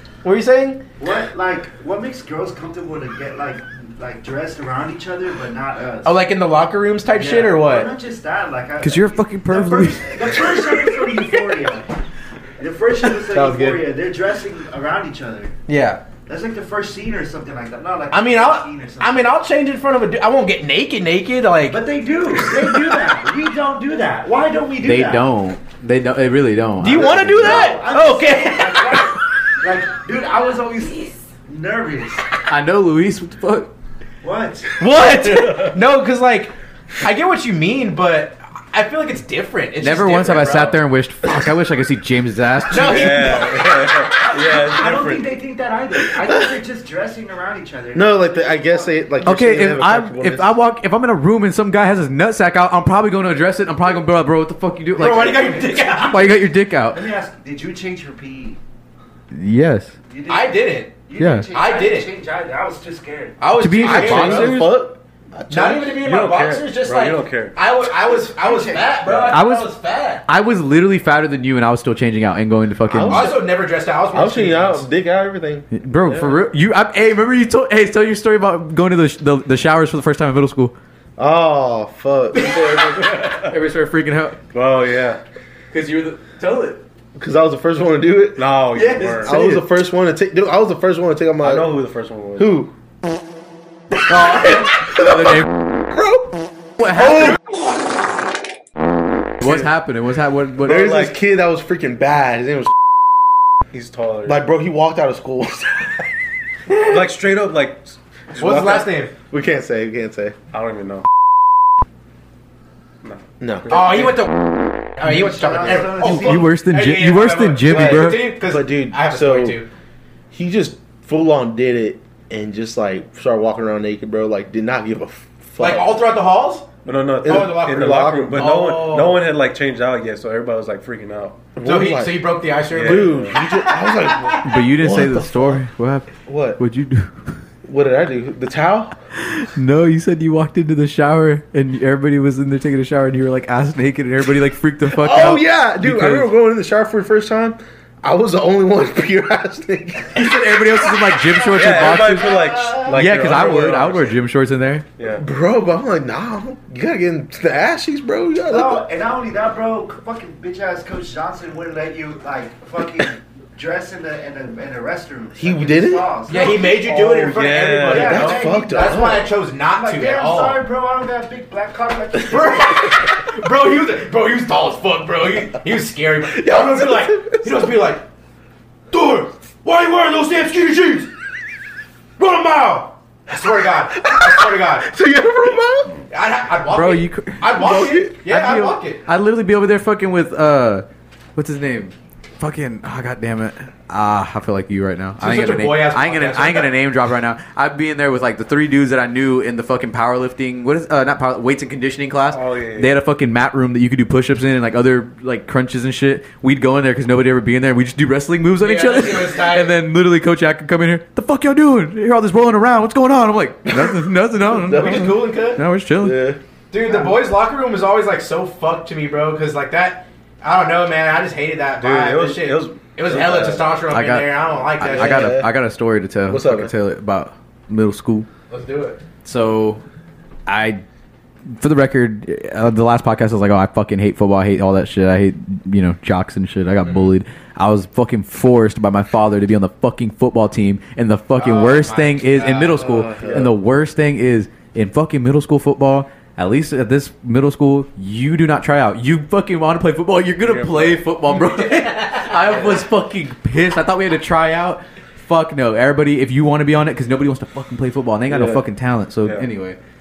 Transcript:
What are you saying? What like what makes girls comfortable to get like like dressed around each other but not us? Oh, like in the locker rooms type Yeah. shit or Well, what? Not just that, like I- 'Cause you're a fucking perv, The first, the first episode of Euphoria. The first episode That was of good. Euphoria, they're dressing around each other. Yeah. That's like the first scene or something like that. Not like I mean, the I'll. scene or something. I mean, I'll change in front of a dude. I won't get naked, naked. Like, but they do. They do that. we don't do that. Why don't we do They that? don't. They don't. They really don't. do you want to do that? I'm just saying, okay. Like, why- like, dude, I was always nervous. I know, Luis. What the fuck? What? What? no, because like, I get what you mean, but I feel like it's different. It's Never just once have I different, sat bro. there and wished, "Fuck, I wish I could see James' ass." No, he- Yeah, yeah, yeah, it's I don't different. think they think that either. I think they're just dressing around each other. No, like the, I guess they like. you're saying Okay, they if have a I comfortableness. if I walk if I'm in a room and some guy has his nutsack out, I'm probably going to address it. I'm probably going, to bro, bro, what the fuck you do? Like, Bro, why do you got your dick out? why you got your dick out? Let me ask. Did you change your PE? Yes. You did. I didn't. You Yeah. didn't change, I I didn't didn't. change either. I was too scared. I was To be in I your didn't. boxers? Fuck. Not even to be in You my don't care. boxers, just Bro, like you don't care. I was, I was, I was fat, bro. I, I was, was- I was fat. I was literally fatter than you, and I was still changing out and going to fucking. I I also never dressed out. I was, I was wearing changing jeans. out, dick out, everything. Bro, for real, you. I, hey, remember you told? Hey, tell your story about going to the, sh- the the showers for the first time in middle school. Oh fuck. Everybody started freaking out Oh yeah. because you were the. Tell it. Because I was the first one to do it. No, you Yes. were. I was the first one to take. Dude, I was the first one to take out my. I know who the first one was. uh, Who? What happened? Oh. What's happening? What's happening? What, what, There's like- this kid that was freaking bad. His name was He's taller. like, bro. He walked out of school. like straight up, like. What's What's his last name? we can't say. We can't say. I don't even know. No. No. Oh, he went to. Oh, he went to. Shout out to Oh, Sons of fuck. you worse than Hey, Jim, yeah, yeah, you worse whatever. than Jimmy, Go ahead, bro. continue, 'cause But dude, I have a so- story too. He just full on did it and just like started walking around naked, bro. Like did not give a fuck. Like all throughout the halls. But no, no, in, the locker in the room. locker room. But no Oh. one, no one had like changed out yet, so everybody was like freaking out. So We're he, like, so he broke the ice here. dude, you just, I was like, But you didn't What say the the story. What happened? What? What'd you do? what did I do? The towel? No, you said you walked into the shower and everybody was in there taking a shower and you were like ass naked and everybody like freaked the fuck out. Oh yeah, dude! I because- remember going in the shower for the first time. I was the only one pure ass nigga. You said everybody else is in like gym shorts Yeah, and everybody boxers. feel like, sh- like yeah, their because I underwear would. I would on. wear gym shorts in there. Yeah. bro. But I'm like, nah, I'm- you gotta get into the ashes, bro. You gotta No, let and not only that, bro. Fucking bitch ass Coach Johnson wouldn't let you like fucking dress in the in the, in the restroom. He Like, did his it? sauce. Yeah, he made you do it in Oh, front yeah. of everybody. Yeah, bro. that's fucked That's up. why I chose not I'm like, to at damn, all. sorry, bro. I don't got a big black cock like you. bro, bro, he was bro, he was tall as fuck, bro. He, he was scary. He must be like, he must be like, dude, why are you wearing those damn skinny jeans? Run a mile. I swear to God, I swear to God, the. So you ever run out? I'd, I'd walk Bro, it. you cou- I'd walk Walk it. it? Yeah, I'd, be- walk it. I'd literally be over there fucking with uh, what's his name? Fucking oh god damn it! Ah, I feel like you right now. I ain't such gonna a name. boy-ass I ain't gonna. podcast. I ain't gonna name drop right now. I'd be in there with like the three dudes that I knew in the fucking powerlifting. What is uh not power weights and conditioning class? Oh, yeah, yeah. They had a fucking mat room that you could do push-ups in and like other like crunches and shit. We'd go in there because nobody ever be in there. We just do wrestling moves on Yeah, each other, that shit was tight. and then literally Coach Ack could come in here. The fuck y'all doing? You're all this rolling around. What's going on? I'm like nothing. Nothing. No, no, We just no, cool and cut. we're just chilling. Yeah. Dude, the boys' locker room was always like so fucked to me, bro. Because like that, I don't know, man. I just hated that Dude, vibe. it That was- shit. it was- it was it was hella bad. testosterone I in got- there. I don't like that. I, I shit. got a I got a story to tell. What's if up, I can man? tell it about middle school. Let's do it. So, I, for the record, uh, the last podcast I was like, oh, I fucking hate football. I hate all that shit. I hate you know jocks and shit. I got bullied. I was fucking forced by my father to be on the fucking football team. And the fucking Oh worst my thing is in middle school. God. And the worst thing is in fucking middle school football. At least at this middle school, you do not try out. You fucking want to play football. You're gonna You're gonna play football, bro. I was fucking pissed. I thought we had to try out. Fuck no, everybody. If you want to be on it, because nobody wants to fucking play football, and they ain't got Yeah. no fucking talent. So Yeah. anyway,